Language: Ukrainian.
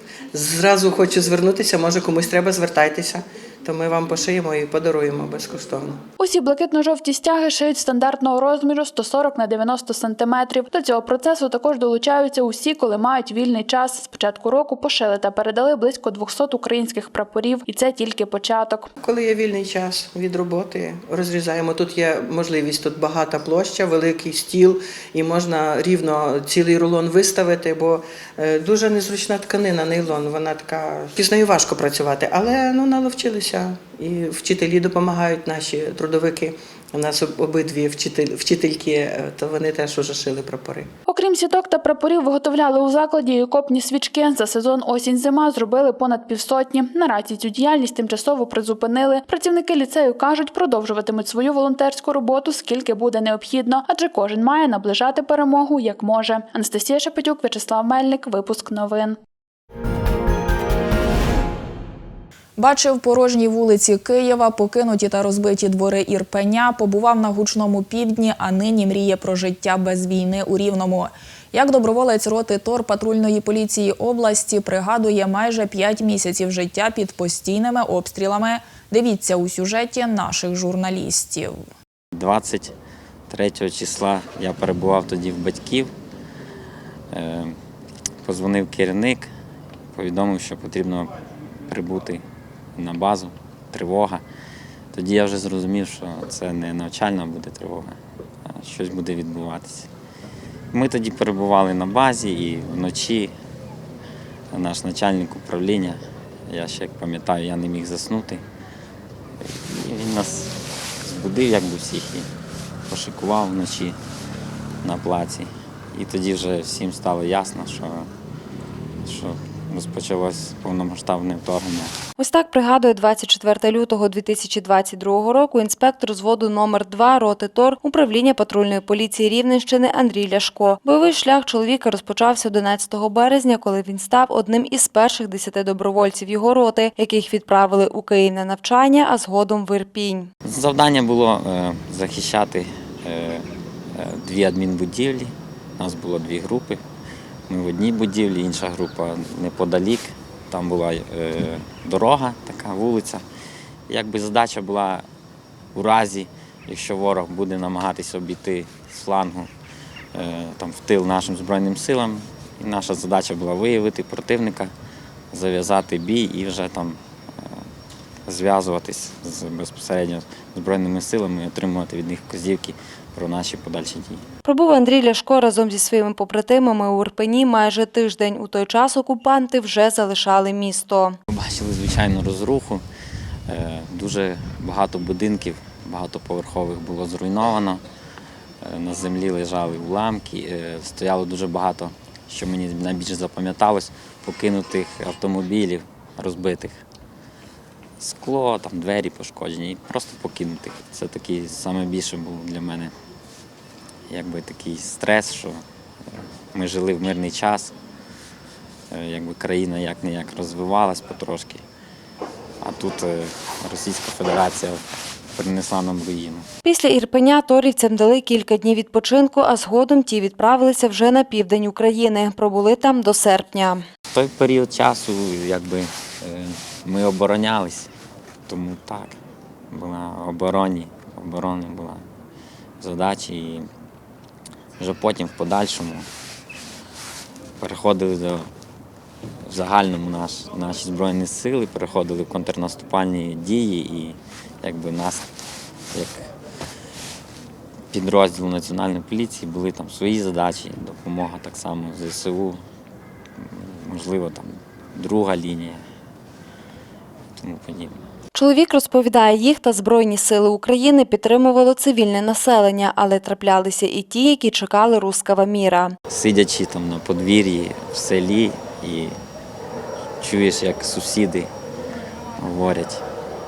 Зразу хочу звернутися, може комусь треба, звертайтеся, то ми вам пошиємо і подаруємо безкоштовно. Усі блакитно-жовті стяги шиють стандартного розміру 140 на 90 сантиметрів. До цього процесу також долучаються усі, коли мають вільний час. З початку року пошили та передали близько 200 українських прапорів, і це тільки початок. Коли є вільний час від роботи, розрізаємо. Тут є можливість, тут багата площа, великий стіл, і можна рівно цілий рулон виставити, бо е, дуже незручна тканина, нейлон. Вона така з нею важко працювати, але ну наловчилися. І вчителі допомагають наші трудовики. У нас обидві вчитель, вчительки, е, то вони теж уже шили прапори. Окрім сіток та прапорів, виготовляли у закладі і окопні свічки. За сезон осінь-зима зробили понад півсотні. Наразі цю діяльність тимчасово призупинили. Працівники ліцею кажуть, продовжуватимуть свою волонтерську роботу, скільки буде необхідно, адже кожен має наближати перемогу як може. Анастасія Шепетюк, Вячеслав Мельник, випуск новин. Бачив порожні вулиці Києва, покинуті та розбиті двори Ірпеня, побував на гучному півдні, а нині мріє про життя без війни у Рівному. Як доброволець роти ТОР патрульної поліції області пригадує майже 5 місяців життя під постійними обстрілами. Дивіться у сюжеті наших журналістів. 23 числа я перебував тоді в батьків. Е, Позвонив керівник, повідомив, що потрібно прибути на базу, тривога. Тоді я вже зрозумів, що це не навчальна буде тривога, а щось буде відбуватися. Ми тоді перебували на базі і вночі наш начальник управління, я ще як пам'ятаю, я не міг заснути. І він нас збудив, як би всіх, і пошикував вночі на плаці. І тоді вже всім стало ясно, що, що розпочалось повномасштабне вторгнення. Ось так пригадує 24 лютого 2022 року інспектор зводу номер 2 роти ТОР управління патрульної поліції Рівненщини Андрій Ляшко. Бойовий шлях чоловіка розпочався 11 березня, коли він став одним із перших 10 добровольців його роти, яких відправили у Київ на навчання, а згодом в Ірпінь. Завдання було е, захищати е, е, дві адмінбудівлі. У нас було дві групи. Ми в одній будівлі, інша група неподалік. там була е, дорога, така вулиця. Якби задача була у разі, якщо ворог буде намагатися обійти з флангу е, там, в тил нашим Збройним силам, і наша задача була виявити противника, зав'язати бій і вже там е, зв'язуватись з безпосередньо Збройними силами і отримувати від них вказівки про наші подальші дії. Пробув Андрій Ляшко разом зі своїми побратимами у Ірпені майже тиждень. У той час окупанти вже залишали місто. Бачили звичайно розруху. Е, Дуже багато будинків, багатоповерхових було зруйновано. Е, На землі лежали уламки. Е, Стояло дуже багато, що мені найбільше запам'яталось, покинутих автомобілів, розбитих. Скло, там двері пошкоджені, просто покинутих. Це такий найбільше був для мене якби такий стрес, що ми жили в мирний час. Е, якби країна як не як розвивалась потрошки. А тут е, Російська Федерація принесла нам руїну. Після Ірпеня торівцям дали кілька днів відпочинку, а згодом ті відправилися вже на південь України. Пробули там до серпня. В той період часу якби, е, ми оборонялись, тому так, була обороні, оборони була задача. І вже потім в подальшому переходили до в загальному наш, наші Збройні сили, переходили в контрнаступальні дії і якби нас, як підрозділ Національної поліції, були там свої задачі, допомога так само ЗСУ, можливо, там друга лінія і тому подібне. Чоловік розповідає, їх та Збройні сили України підтримувало цивільне населення, але траплялися і ті, які чекали рускава міра. Сидячи там на подвір'ї в селі і чуєш, як сусіди говорять,